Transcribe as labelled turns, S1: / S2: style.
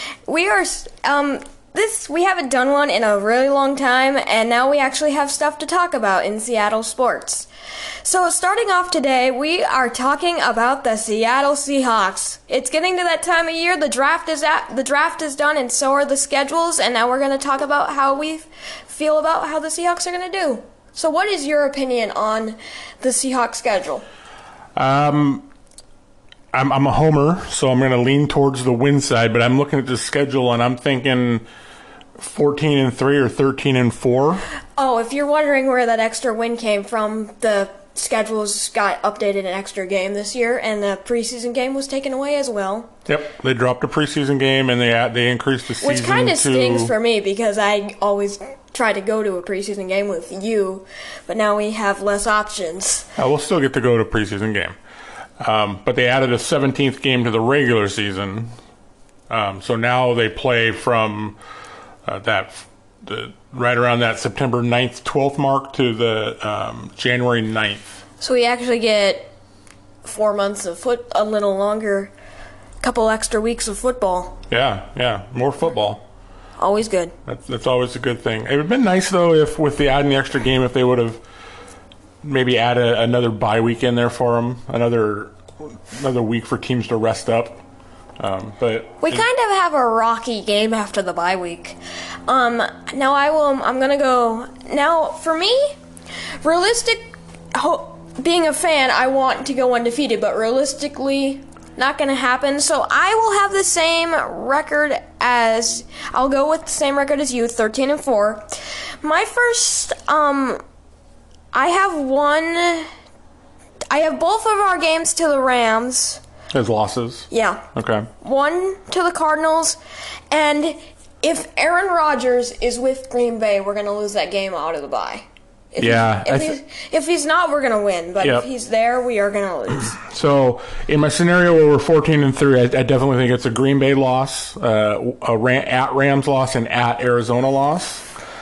S1: We are s- um this we haven't done one in a really long time and now we actually have stuff to talk about in Seattle sports. So starting off today, we are talking about the Seattle Seahawks. It's getting to that time of year. The draft is at, the draft is done and so are the schedules and now we're going to talk about how we f- feel about how the Seahawks are going to do. So what is your opinion on the Seahawks schedule?
S2: Um, I'm, I'm a homer, so I'm going to lean towards the win side. But I'm looking at the schedule and I'm thinking 14 and three or 13 and four.
S1: Oh, if you're wondering where that extra win came from, the schedules got updated an extra game this year, and the preseason game was taken away as well,
S2: Yep, they dropped a preseason game and they they increased the season.
S1: which kind
S2: to-
S1: of stings for me because I always try to go to a preseason game with you, but now we have less options.
S2: Uh, we'll still get to go to preseason game, um, but they added a 17th game to the regular season. Um, so now they play from uh, that the, right around that September 9th, 12th mark to the um, January 9th.
S1: So we actually get four months of foot, a little longer, couple extra weeks of football.
S2: Yeah, yeah, more football.
S1: Always good.
S2: That's, that's always a good thing. It would have been nice though if with the adding the extra game, if they would have maybe added another bye week in there for them, another another week for teams to rest up. Um, but
S1: We kind of have a rocky game after the bye week. Um, now I will. I'm gonna go. Now for me, realistic. Ho- being a fan, I want to go undefeated, but realistically, not gonna happen. So I will have the same record as. I'll go with the same record as you, 13 and four. My first. Um, I have one. I have both of our games to the Rams.
S2: there's losses.
S1: Yeah
S2: Okay.
S1: one to the Cardinals, and if Aaron Rodgers is with Green Bay, we're gonna lose that game out of the bye. If
S2: Yeah,
S1: He's,
S2: I
S1: if,
S2: th-
S1: he's, if he's not, we're gonna win. But
S2: Yep.
S1: if he's there, we are gonna lose.
S2: So in my scenario where we're 14 and three, I, I definitely think it's a Green Bay loss, uh, a Ram, at Rams loss, and at Arizona loss.